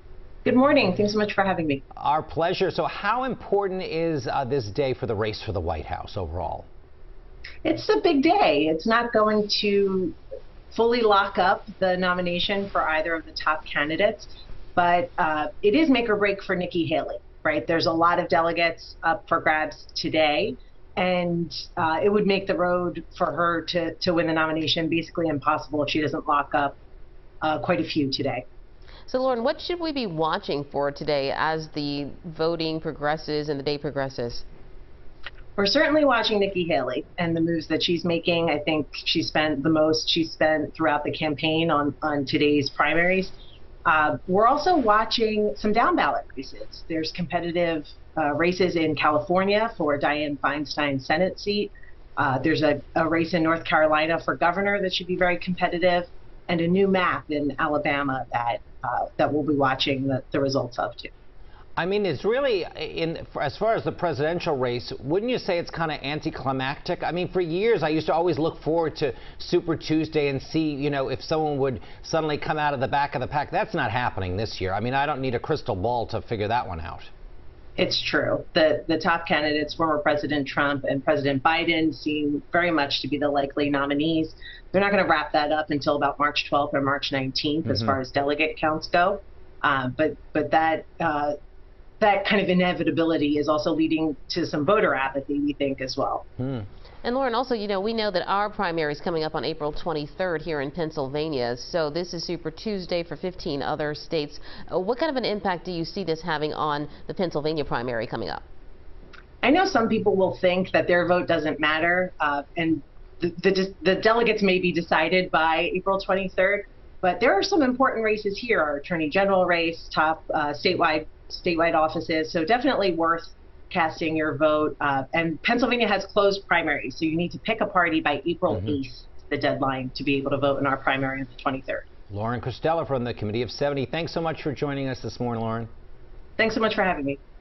Good morning. Thanks so much for having me. Our pleasure. So, how important is uh, this day for the race for the White House overall? It's a big day. It's not going to fully lock up the nomination for either of the top candidates but uh, it is make or break for Nikki Haley, right? There's a lot of delegates up for grabs today, and uh, it would make the road for her to, to win the nomination basically impossible if she doesn't lock up uh, quite a few today. So, Lauren, what should we be watching for today as the voting progresses and the day progresses? We're certainly watching Nikki Haley and the moves that she's making. I think she spent the most she spent throughout the campaign on, on today's primaries. Uh, we're also watching some down ballot races. There's competitive uh, races in California for Dianne Feinstein's Senate seat. Uh, there's a, a, race in North Carolina for governor that should be very competitive, and a new map in Alabama that uh, that we'll be watching the, the results of too. I mean, it's really, in as far as the presidential race, wouldn't you say it's kind of anticlimactic? I mean, for years I used to always look forward to Super Tuesday and see, you know, if someone would suddenly come out of the back of the pack. That's not happening this year. I mean, I don't need a crystal ball to figure that one out. It's true. The the top candidates, former President Trump and President Biden, seem very much to be the likely nominees. They're not going to wrap that up until about March 12th or March 19th, mm-hmm. as far as delegate counts go. Uh, but but that uh, that kind of inevitability is also leading to some voter apathy, we think, as well. Hmm. And Lauren, also, you know, we know that our primary is coming up on April 23rd here in Pennsylvania. So this is Super Tuesday for 15 other states. Uh, what kind of an impact do you see this having on the Pennsylvania primary coming up? I know some people will think that their vote doesn't matter, uh, and the, the, the delegates may be decided by April 23rd. But there are some important races here: our Attorney General race, top uh, statewide statewide offices. So definitely worth casting your vote. Uh, and Pennsylvania has closed primaries, so you need to pick a party by April mm-hmm. 8th, the deadline to be able to vote in our primary on the 23rd. Lauren Cristella from the Committee of 70. Thanks so much for joining us this morning, Lauren. Thanks so much for having me.